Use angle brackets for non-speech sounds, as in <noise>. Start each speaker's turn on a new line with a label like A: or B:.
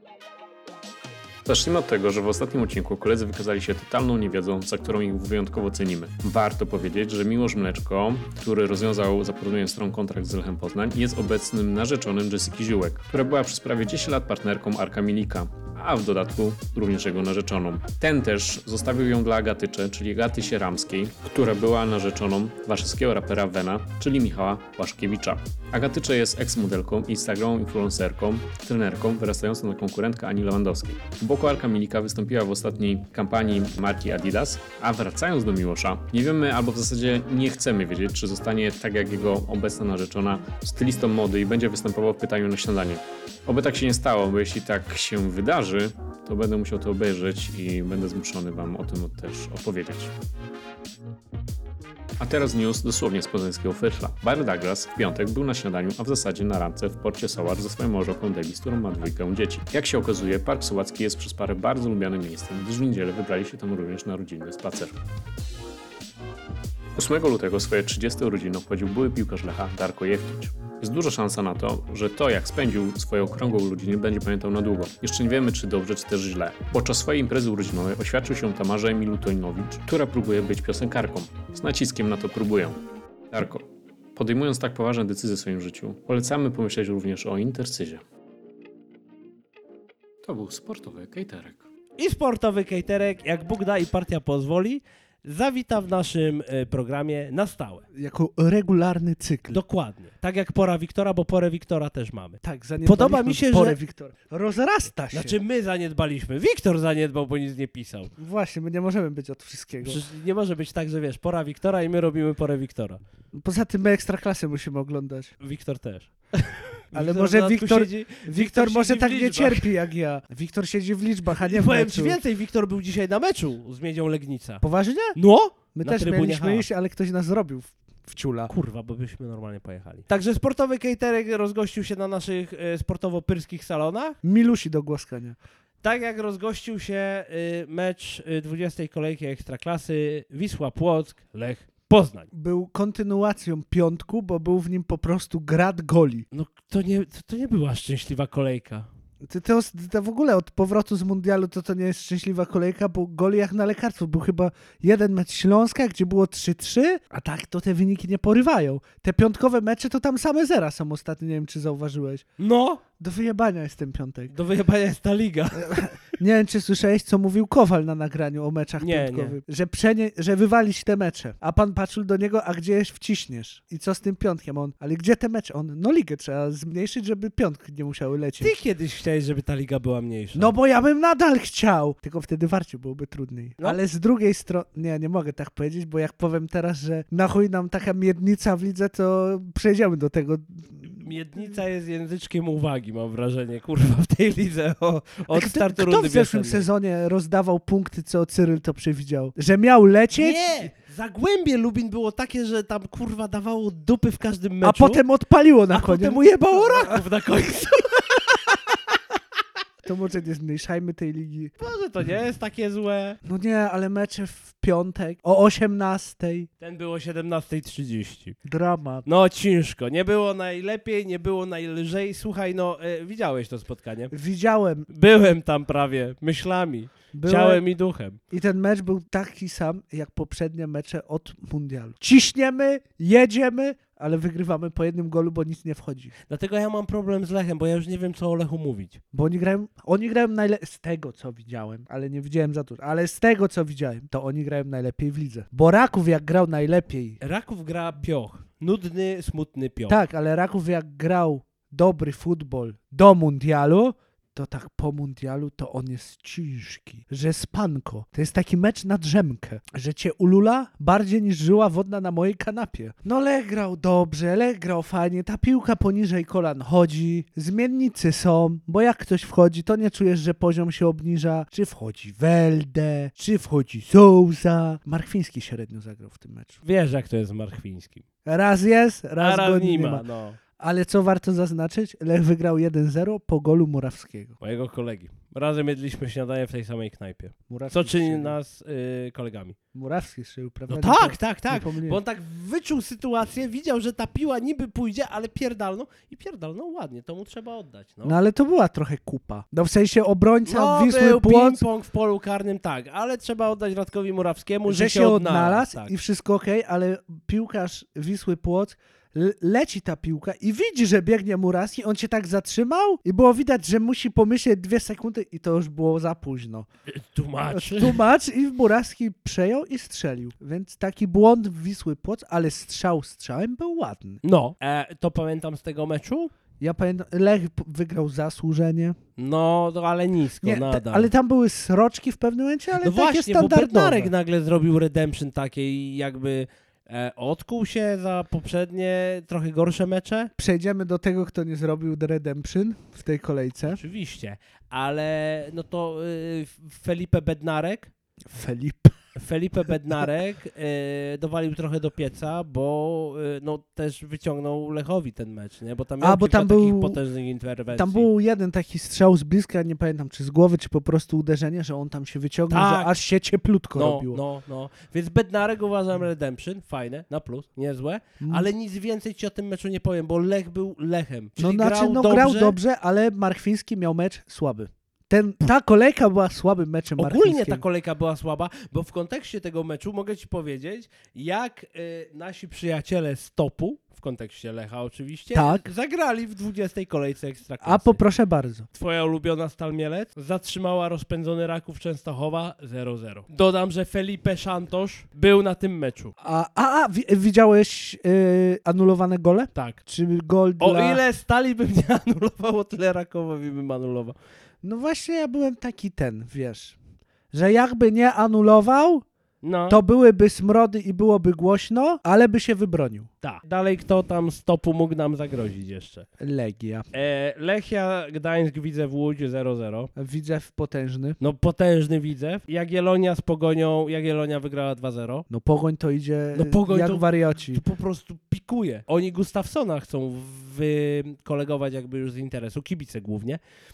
A: Zacznijmy od tego, że w ostatnim odcinku koledzy wykazali się totalną niewiedzą, za którą ich wyjątkowo cenimy. Warto powiedzieć, że Miłosz Mleczko, który rozwiązał za porozumieniem stron kontrakt z Lechem Poznań, jest obecnym narzeczonym Jessica Ziółek, która była przez prawie 10 lat partnerką Arka Milika, a w dodatku również jego narzeczoną. Ten też zostawił ją dla Agatycze, czyli Agaty Sieramskiej, która była narzeczoną warszawskiego rapera Wena, czyli Michała Łaszkiewicza. Agatycze jest eksmodelką, Instagram influencerką, trenerką wyrastającą na konkurentkę Ani Lewandowskiej. W boku Arka Milika wystąpiła w ostatniej kampanii marki Adidas, a wracając do Miłosza, nie wiemy albo w zasadzie nie chcemy wiedzieć, czy zostanie tak jak jego obecna narzeczona stylistą mody i będzie występował w pytaniu na śniadanie. Oby tak się nie stało, bo jeśli tak się wydarzy, to będę musiał to obejrzeć i będę zmuszony Wam o tym też opowiedzieć. A teraz news dosłownie z poznańskiego Fyrszla. Barry Douglas w piątek był na śniadaniu, a w zasadzie na randce w porcie Sołar ze swoją małżonką Debbie, z którą ma dwójkę dzieci. Jak się okazuje, Park Sołacki jest przez parę bardzo lubianym miejscem, gdyż w niedzielę wybrali się tam również na rodzinny spacer. 8 lutego swoje 30 urodziny obchodził były piłkarz Lecha Darko Jewkić. Jest duża szansa na to, że to jak spędził swoją okrągłą urodzinę będzie pamiętał na długo. Jeszcze nie wiemy czy dobrze, czy też źle. Podczas swojej imprezy urodzinowej oświadczył się Tamarze Emilu Toninowicz, która próbuje być piosenkarką. Z naciskiem na to próbuję. Darko, podejmując tak poważne decyzje w swoim życiu, polecamy pomyśleć również o intercyzie. To był sportowy caterek.
B: I sportowy caterek, jak Bóg da i partia pozwoli, zawita w naszym e, programie na stałe.
C: Jako regularny cykl.
B: Dokładnie. Tak jak pora Wiktora, bo porę Wiktora też mamy.
C: tak, zaniedbaliśmy
B: Podoba mi się,
C: porę
B: że-
C: Wiktor. Rozrasta się.
B: Znaczy my zaniedbaliśmy. Wiktor zaniedbał, bo nic nie pisał.
C: Właśnie, my nie możemy być od wszystkiego.
B: Przecież nie może być tak, że wiesz, pora Wiktora i my robimy porę Wiktora.
C: Poza tym my Ekstraklasę musimy oglądać.
B: Wiktor <laughs> też.
C: Ale
B: Wiktor
C: może
B: w dodatku
C: Wiktor-
B: siedzi-
C: Wiktor,
B: siedzi
C: może
B: w
C: tak nie
B: liczbach.
C: cierpi jak ja. Wiktor siedzi w liczbach, a nie w
B: Powiem
C: meczu.
B: ci więcej, Wiktor był dzisiaj na meczu z Miedzią Legnica.
C: Poważnie?
B: No?
C: My
B: Na
C: też
B: trybunie
C: mieliśmy
B: H.
C: iść, ale ktoś nas zrobił w, w ciula.
B: Kurwa, bo byśmy normalnie pojechali. Także sportowy caterek rozgościł się na naszych e, sportowo-pyrskich salonach.
C: Milusi do głaskania.
B: Tak jak rozgościł się y, mecz y, 20 kolejki Ekstraklasy Wisła Płock, Lech Poznań.
C: Był kontynuacją piątku, bo był w nim po prostu grad goli.
B: No to nie, to, to nie była szczęśliwa kolejka.
C: Ty, ty, os- ty w ogóle od powrotu z mundialu to to nie jest szczęśliwa kolejka, bo goli jak na lekarstwo. Był chyba jeden mecz Śląska, gdzie było 3-3, a tak to te wyniki nie porywają. Te piątkowe mecze to tam same zera są ostatnio, nie wiem czy zauważyłeś.
B: No,
C: Do wyjebania jest ten piątek.
B: do wyjebania jest ta liga.
C: Nie wiem, czy słyszałeś, co mówił Kowal na nagraniu o meczach
B: Nie,
C: piątkowych. Że, przenie, że wywalić te mecze. A pan patrzył do niego, a gdzie jesz wciśniesz? I co z tym piątkiem? On, ale gdzie te mecze? On, no ligę trzeba zmniejszyć, żeby piątki nie musiały lecieć.
B: Ty kiedyś chciałeś, żeby ta liga była mniejsza.
C: No bo ja bym nadal chciał. Tylko wtedy warcie byłoby trudniej.
B: No.
C: Ale z drugiej strony, nie, nie mogę tak powiedzieć, bo jak powiem teraz, że na chuj nam taka miednica w lidze, to przejdziemy do tego.
B: Miednica jest języczkiem uwagi, mam wrażenie, kurwa, w tej lidze o, od
C: Kto-
B: startu
C: Kto
B: rundy
C: w zeszłym
B: wiosennej.
C: sezonie rozdawał punkty, co Cyryl to przewidział? Że miał lecieć?
B: Nie! Zagłębie Lubin było takie, że tam kurwa dawało dupy w każdym meczu.
C: A potem odpaliło na
B: a
C: koniec. No.
B: potem ujebało raków na końcu. <laughs>
C: To może nie zmniejszajmy tej ligi.
B: Może to nie jest takie złe.
C: No nie, ale mecze w piątek o 18.00.
B: Ten było 17.30.
C: Dramat.
B: No ciężko, nie było najlepiej, nie było najlżej. Słuchaj, no e, widziałeś to spotkanie.
C: Widziałem.
B: Byłem tam prawie, myślami,
C: Byłem
B: ciałem i duchem.
C: I ten mecz był taki sam jak poprzednie mecze od mundialu. Ciśniemy, jedziemy, ale wygrywamy po jednym golu, bo nic nie wchodzi.
B: Dlatego ja mam problem z Lechem, bo ja już nie wiem, co o Lechu mówić.
C: Bo oni grają, oni grają najlepiej, z tego co widziałem, ale nie widziałem za dużo, ale z tego co widziałem, to oni grają najlepiej w lidze. Bo Raków jak grał najlepiej,
B: Raków gra pioch. Nudny, smutny pioch.
C: tak, ale Raków jak grał dobry futbol do mundialu, to tak po mundialu to on jest ciężki, że spanko. To jest taki mecz na drzemkę, że cię ulula bardziej niż żyła wodna na mojej kanapie. No Lech grał dobrze, Lech grał fajnie, ta piłka poniżej kolan chodzi, zmiennicy są, bo jak ktoś wchodzi, to nie czujesz, że poziom się obniża. Czy wchodzi Welde, czy wchodzi Souza. Markwiński średnio zagrał w tym meczu.
B: Wiesz, jak to jest z Marchwińskim.
C: Raz jest, raz
B: Ara
C: go
B: nie ma,
C: ma.
B: no.
C: Ale co warto zaznaczyć, Lech wygrał 1-0 po golu Murawskiego.
B: Mojego kolegi. Razem jedliśmy śniadanie w tej samej knajpie.
C: Murawski
B: Co czyni
C: strzelił.
B: nas y, kolegami.
C: Murawski strzelił, prawda?
B: No
C: no. Nie
B: tak,
C: po-
B: tak,
C: nie
B: tak.
C: pomyliłem.
B: Bo on tak wyczuł sytuację, widział, że ta piła niby pójdzie, ale pierdalną i pierdalną ładnie, to mu trzeba oddać. No,
C: No ale to była trochę kupa. No w sensie obrońca
B: no
C: Wisły
B: był
C: Płoc,
B: ping-pong w polu karnym, tak, ale trzeba oddać Radkowi Murawskiemu,
C: że,
B: że,
C: się odnalazł
B: tak.
C: i wszystko okej, ale piłkarz Wisły Płoc le- leci ta piłka i widzi, że biegnie Murawski, on się tak zatrzymał i było widać, że musi pomyśleć dwie sekundy i to już było za późno.
B: Tak, Tłumaczy.
C: <laughs> Tłumacz i Murawski przejął i strzelił. Więc taki błąd w Wisły Płoc, ale strzał strzałem był ładny.
B: No, e, to pamiętam z tego meczu?
C: Ja pamiętam, Lech p- wygrał zasłużenie.
B: No, no ale nisko,
C: Nie,
B: nadal.
C: te, ale tam były sroczki w pewnym momencie, ale
B: no
C: takie
B: właśnie, bo
C: standardowe.
B: Bednarek nagle zrobił redemption takiej jakby e, odkuł się za poprzednie, trochę gorsze mecze.
C: Przejdziemy do tego, kto nie zrobił The Redemption w tej kolejce.
B: Oczywiście, ale no to y, Felipe Bednarek
C: Felipe.
B: Felipe
C: <laughs>
B: Bednarek e, dowalił trochę do pieca, bo e, no, też wyciągnął Lechowi ten mecz, nie? Bo tam
C: A,
B: miał
C: bo
B: kilka
C: tam
B: takich
C: był-
B: potężnych interwencji.
C: Tam był jeden taki strzał z bliska, nie pamiętam czy z głowy, czy po prostu uderzenie, że on tam się wyciągnął,
B: Tak.
C: że aż się cieplutko
B: no,
C: robiło.
B: no, no. Więc Bednarek uważam Redemption, fajne, na plus, niezłe,
C: Mm.
B: ale nic więcej ci o tym meczu nie powiem, bo Lech był Lechem.
C: no
B: Czyli
C: znaczy,
B: grał,
C: no
B: dobrze,
C: grał dobrze, ale Marchwiński miał mecz słaby. Ten, ta kolejka była słabym meczem
B: Ogólnie ta
C: Marchwińskiego.
B: kolejka była słaba, bo w kontekście tego meczu mogę ci powiedzieć, jak y, nasi przyjaciele z topu, w kontekście Lecha oczywiście,
C: Tak.
B: zagrali w 20 kolejce Ekstraklasy.
C: A poproszę bardzo.
B: Twoja ulubiona Stal Mielec zatrzymała rozpędzony Raków Częstochowa 0-0. Dodam, że Felipe Santos był na tym meczu.
C: A, a, a wi- widziałeś yy, anulowane gole?
B: Tak.
C: Czy gol
B: O
C: dla...
B: ile Stali bym nie <laughs> anulował, o tyle Rakowowi bym anulował.
C: No właśnie ja byłem taki ten, wiesz, że jakby nie anulował,
B: No,
C: to byłyby smrody i byłoby głośno, ale by się wybronił.
B: tak. Dalej kto tam z topu mógł nam zagrozić jeszcze?
C: Legia.
B: E, Lechia Gdańsk widzę w Łódź 0-0.
C: Widzew potężny.
B: No potężny widzew. Jagielonia z Pogonią, Jagielonia wygrała 2-0.
C: No pogoń to idzie
B: No Pogoń
C: jak
B: to-
C: warioci.
B: To po prostu pikuje. Oni Gustafsona chcą wykolegować jakby już z interesu, kibice głównie.